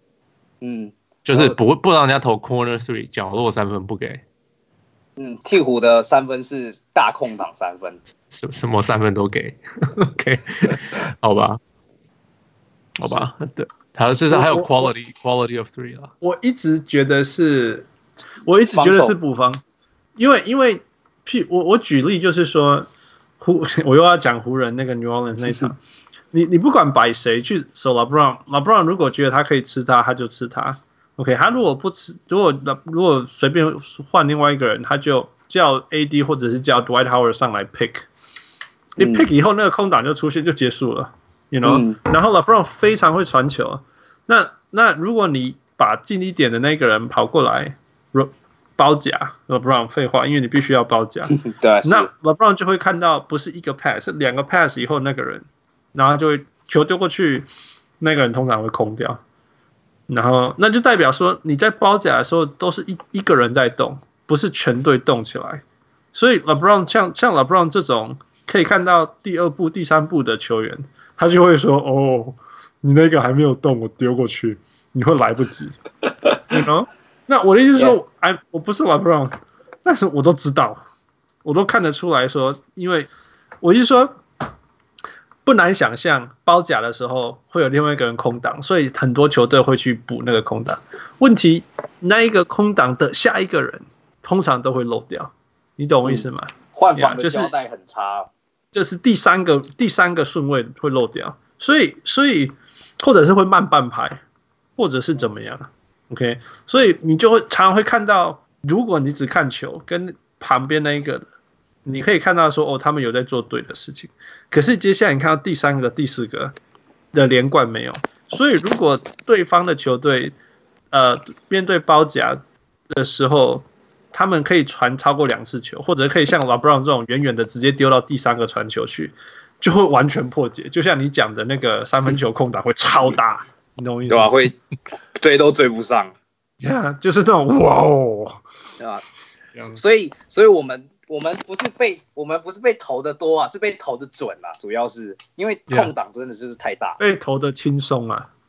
嗯就是不不让人家投 corner three 角落三分不给，嗯，鹈鹕的三分是大空档三分， 什什么三分都给。OK，好 吧，好吧，对，还有至少还有我我 quality quality of three 啦。我一直觉得是，我一直觉得是补防，因为因为譬我我举例就是说，湖 我又要讲湖人那个 New Orleans 那一 场，你你不管摆谁去守 LeBron，LeBron 如果觉得他可以吃他，他就吃他。OK，他如果不吃，如果如果随便换另外一个人，他就叫 AD 或者是叫 Dwight Howard 上来 pick，你嗯 pick 以后那个空档就出现就结束了，you know、嗯然后 LeBron 非常会传球，那那如果你把近一点的那个人跑过来，如包夹 LeBron，废话，因为你必须要包夹。对，啊是那 LeBron 就会看到不是一个 pass，是两个 pass 以后那个人，然后他就会球丢过去，那个人通常会空掉，然后那就代表说你在包夹的时候都是一一个人在动，不是全队动起来。所以 LeBron 像像 LeBron 这种可以看到第二步、第三步的球员，他就会说：“哦，你那个还没有动，我丢过去，你会来不及。” you know？那我的意思是说，哎，我不是 LeBron，但是我都知道，我都看得出来说，因为我是说，不难想象包夹的时候会有另外一个人空档，所以很多球队会去补那个空档。问题那一个空档的下一个人通常都会漏掉，你懂我意思吗？换防就的是交代很差，这是第三个第三个顺位会漏掉，所以所以或者是会慢半拍，或者是怎么样，OK，所以你就会常常会看到，如果你只看球跟旁边那一个，你可以看到说哦，他们有在做对的事情，可是接下来你看到第三个、第四个的连贯没有，所以如果对方的球队呃面对包夹的时候，他们可以传超过两次球，或者可以像 LeBron 这种远远的直接丢到第三个传球去，就会完全破解。就像你讲的那个三分球空档会超大，你懂我意思对吗？吧？会追都追不上， Yeah，就是这种哇哦，对吧这样？所以，所以我们我们不是被我们不是被投的多啊，是被投的准啊，主要是因为 Yeah 空档真的就是太大，被投的轻松啊，